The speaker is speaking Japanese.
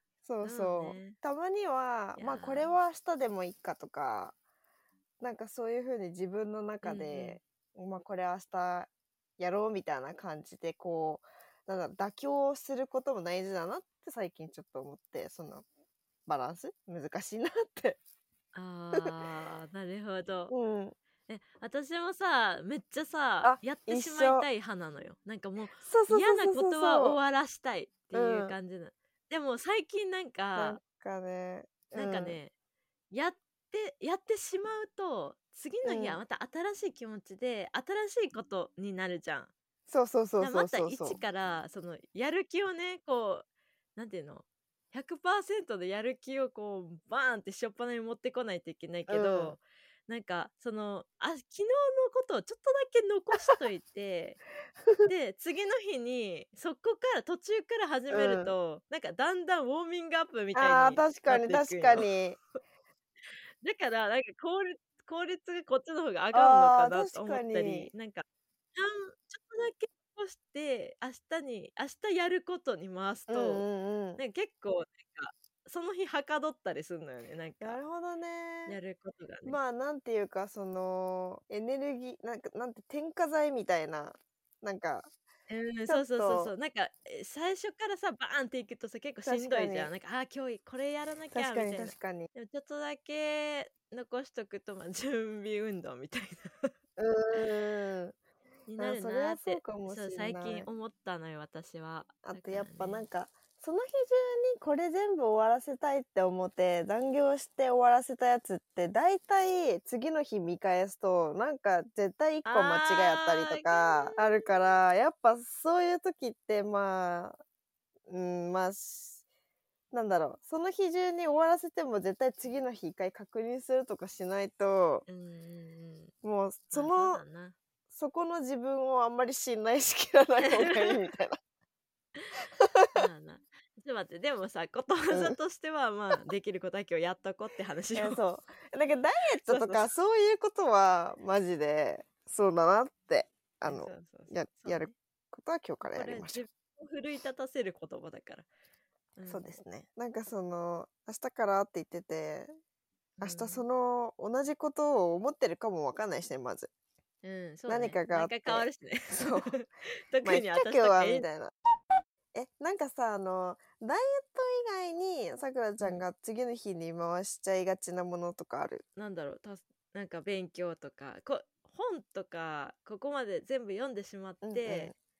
そうそう、うんねたまにはいやまあーこれは明日でもいいかとかなんかそういうふうに自分の中うんうんで、まあこれ明日やろうみたいな感じでこうなんだ妥協することも大事だなって最近ちょっと思ってそのバランス難しい なって。あーなるほど。うん、え私もさめっちゃあさやってしまいたい派なのよ。なんかもうそうそうそうそうそう嫌なことは終わらしたいっていうんう感じな、でも最近なんなんか、かねなんか、ねやってやってしまうと次の日うはんまた新しい気持ちで、新しいことになるじゃん。うんそうそうそうだからそうまたそうそう一からそのやる気をねこうなんていうの100%でやる気をこうバーンってしょっぱなに持ってこないといけないけど、なんかそのあ昨日のことをちょっとだけ残しとい てで次の日にそこから途中から始めると、なんかだんだんウォーミングアップみたいにあー確かになってい確くんよかにだからなんか効率効率がこっちの方が上がるのかあーなと思っ確たかりになんかちょちょっとだけ残して明日に明日やることに回すと、うんうんうんなんか結構なんかその日はかどったりするのよねなんなかるほどねやることがね。まあなんていうかそのエネルギーなんかなんて添加剤みたいななんかうん、ちょそうそうっとそうそうなんかえ最初からさバーンっていくとさ結構しんどいじゃんなんかあー今日これやらなきゃみた確かにいな確かにでもちょっとだけ残しとくと、まあ、準備運動みたいなうーんになるそれなーはっそうてかもしそうれない最近思ったのよ私はあだとからやっぱねなんかその日中にこれ全部終わらせたいって思って残業して終わらせたやつって大体次の日見返すとなんか絶対1個間違えあったりとかあるからやっぱそういう時ってまあうんまあしなんだろうその日中に終わらせても絶対次の日一回確認するとかしないとうんうんうんもうその、まあそうだなそこの自分をあんまり信頼しきらない方がいいみ たいな。そうだなちょっと待ってでもさことわうざんとしては、まあできることは今日やっとこうって話いよ やそうなんかダイエットとかそういうことはマジでそうだなってあそのうそうそうやそうやることは今日からこやれりまし自ょ分を奮い立たせる言葉だから、う。んそうですねなんかその明日からって言ってて明う日んその同じことを思ってるかもわかんないしねまず。うんそうね何かがあって毎回変わるしねそうまあ、 特いっにか私と今か日はえみたいな。えなんかさあのダイエット以外にさくらちゃんが次の日に回しちゃいがちなものとかあるなんだろうたすなんか勉強とかこ本とかここまで全部読んでしまって、うんうん